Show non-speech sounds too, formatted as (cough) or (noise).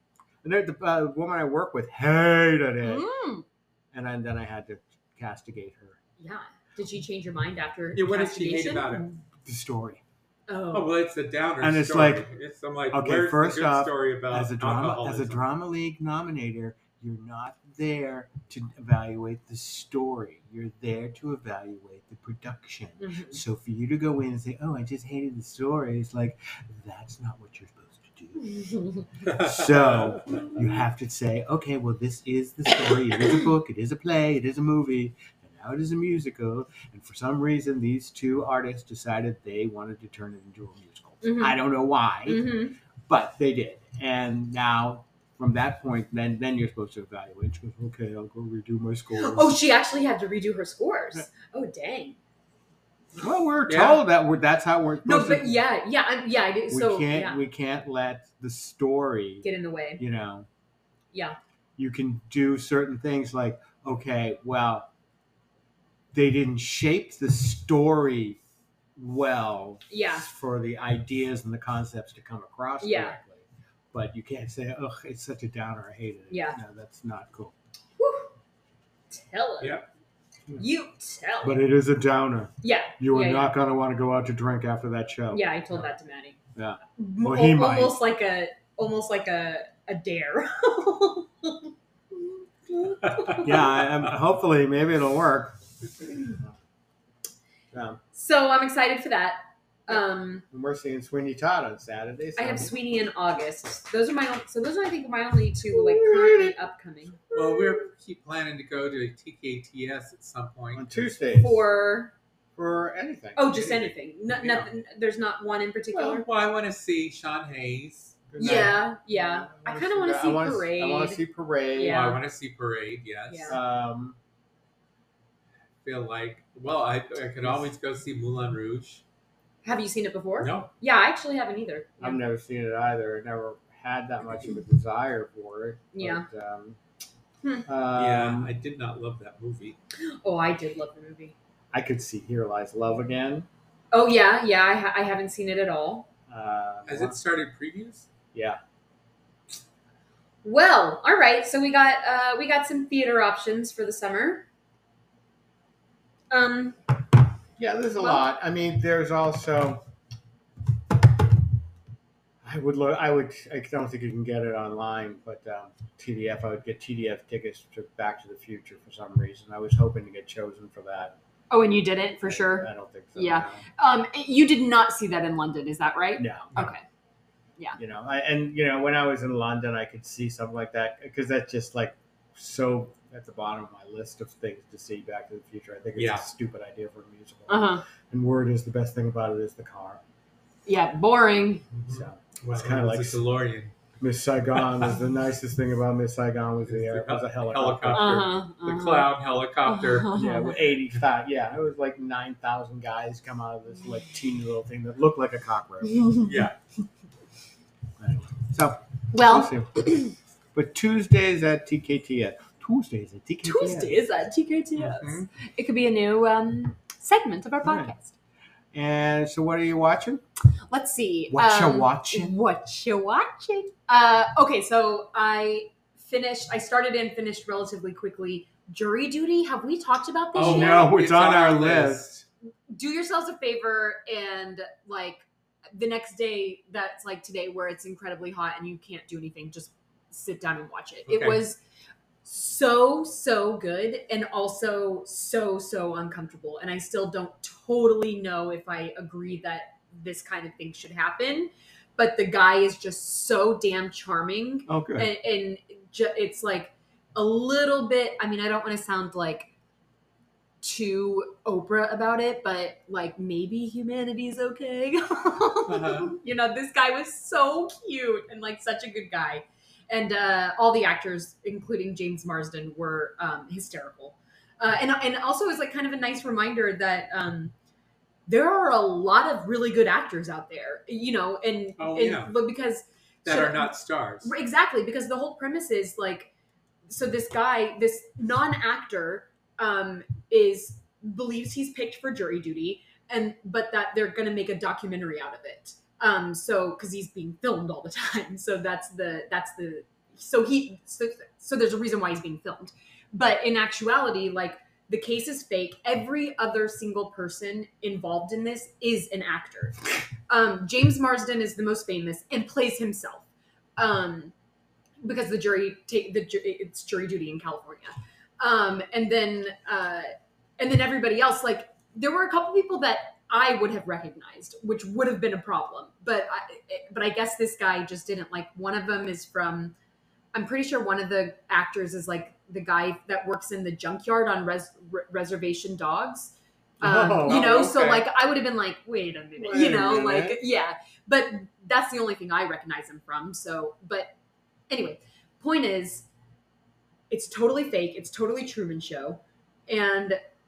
And there- the uh, woman I work with hated it, Mm, and I, then I had to castigate her. yeah. Did she change your mind after? Yeah, what did she hate castigation? about it? The story (laughs) Oh well, it's a downer. And it's story. like, it's I'm like, okay, where's the first good off, story about as a drama as a alcoholism? drama league nominator, you're not there to evaluate the story. You're there to evaluate the production. Mhm. So for you to go in and say, "Oh, I just hated the story," it's like that's not what you're supposed to (laughs) do. So you have to say, okay, well, this is the story. It is a book. It is a play. It is a movie. And now it is a musical. And for some reason, these two artists decided they wanted to turn it into a musical. Mhm. I don't know why, Mhm. but they did. And now, from that point, then then you're supposed to evaluate. She goes, okay, I'll go redo my scores. (gasps) Oh, she actually had to redo her scores. Oh, dang. well, we're Yeah. told that we're, that's how we're No, supposed but to. yeah, yeah, I, yeah. I did. We So can't yeah, we can't let the story get in the way. you know Yeah. you can do certain things like okay well they didn't shape the story well Yeah. for the ideas and the concepts to come across Yeah. correctly but you can't say oh it's such a downer i hate it Yeah. no that's not cool Tell her. Yep. You tell. but her. it is a downer yeah. you are Yeah, yeah. not going to want to go out to drink after that show Yeah, I told that to Maddie. Yeah. M- Well, he al- might. Almost like a, almost like a, a dare. (laughs) (laughs) yeah I, I'm, hopefully maybe (laughs) it'll work um, so I'm excited for that. Um, and we're seeing sweeney todd on saturday so I have Sweeney in August. Those are my on- so those are I think my only two like currently upcoming well, we're keep planning to go to TKTS at some point. on tuesdays for or anything. Oh, just anything. No, Yeah. Nothing. There's not one in particular. Well, well, I want to see Sean Hayes. yeah, yeah. I kind of want to that. see Uh, I wanna I Parade. want to see parade. Yeah. Well, I want to see Parade. Yes. Yeah. Um, feel like well, I, I could always go see Moulin Rouge. Have you seen it before? No, Yeah, I actually haven't either. I've never seen it either. I never had that much of a desire for it. but, Yeah. um, Hmm. um, yeah, I did not love that movie. Oh, I did love the movie. I could see Here Lies Love again. Oh yeah, yeah. I, ha- I haven't seen it at all. Uh, Has it started previews? Yeah. Well, all right. So we got uh, we got some theater options for the summer. Um. Yeah, there's a Well- lot. I mean, there's also. I would look. I would. I don't think you can get it online, but um, TDF. I would get TDF tickets to Back to the Future for some reason. I was hoping to get chosen for that. Oh, and you didn't I- I don't think so. Yeah. Um, you did not see that in London, is that right? No. no. Okay. You know, I, and you know, when I was in London, I could see something like that because that's just like so at the bottom of my list of things to see. Back to the Future. I think it's Yeah. a stupid idea for a musical. huh. And word is the best thing about it is the car. Yeah. Boring. So. Well, It's kinda it was like- a DeLorean. Miss Saigon was the nicest thing about Miss Saigon was the air, was a helicopter. Helicopter. Uh-huh, The clown (laughs) helicopter. Yeah, with eighty five. Yeah, it was like nine thousand guys come out of this like teeny little thing that looked like a cockroach. Mm-hmm. Yeah. So we'll (laughs) well, see. But Tuesdays at TKTS. Tuesdays at TKTS. Tuesdays at TKTS. Mhm. It could be a new um, segment of our Mm-hmm. Right. podcast. And so, what are you watching? Let's see. Whatcha um, watching? What you watching? Uh, okay, so I finished. I started and finished relatively quickly. Jury duty. Have we talked about this? Oh, yet? no, it's on our list. do yourselves a favor and like the next day that's like today where it's incredibly hot and you can't do anything just sit down and watch it it Okay. was so so good and also so so uncomfortable and i still don't totally know if i agree that this kind of thing should happen but the guy is just so damn charming Oh, good. and, and ju- it's like a little bit i mean i don't want to sound like too oprah about it but like maybe humanity's okay (laughs) Uh-huh. you know this guy was so cute and like such a good guy and uh, all the actors including james marsden were um, hysterical uh, and, and also is like kind of a nice reminder that um, there are a lot of really good actors out there you know and, Oh, and yeah. but because That Sure. are not stars. Right, Exactly, because the whole premise is like, so this guy, this non-actor, um, is believes he's picked for jury duty, and but that they're gonna make a documentary out of it. Um, so because he's being filmed all the (laughs) time, so that's the that's the so he so, so there's a reason why he's being filmed, but in actuality, like the case is fake. Every other single person involved in this is an actor. Um, James Marsden is the most famous and plays himself um, because the jury take the ju- it's jury duty in California, um, and then uh, and then everybody else. Like there were a couple people that I would have recognized, which would have been a problem. But I, but I guess this guy just didn't like. One of them is from. I'm pretty sure one of the actors is like the guy that works in the junkyard on res- re- reservation dogs. Um, Oh, you know, so okay. like I would have been like, wait a minute, Wait you a know, minute. like yeah. But that's the only thing I recognize him from. So, but anyway, point is, it's totally fake. It's totally Truman Show, and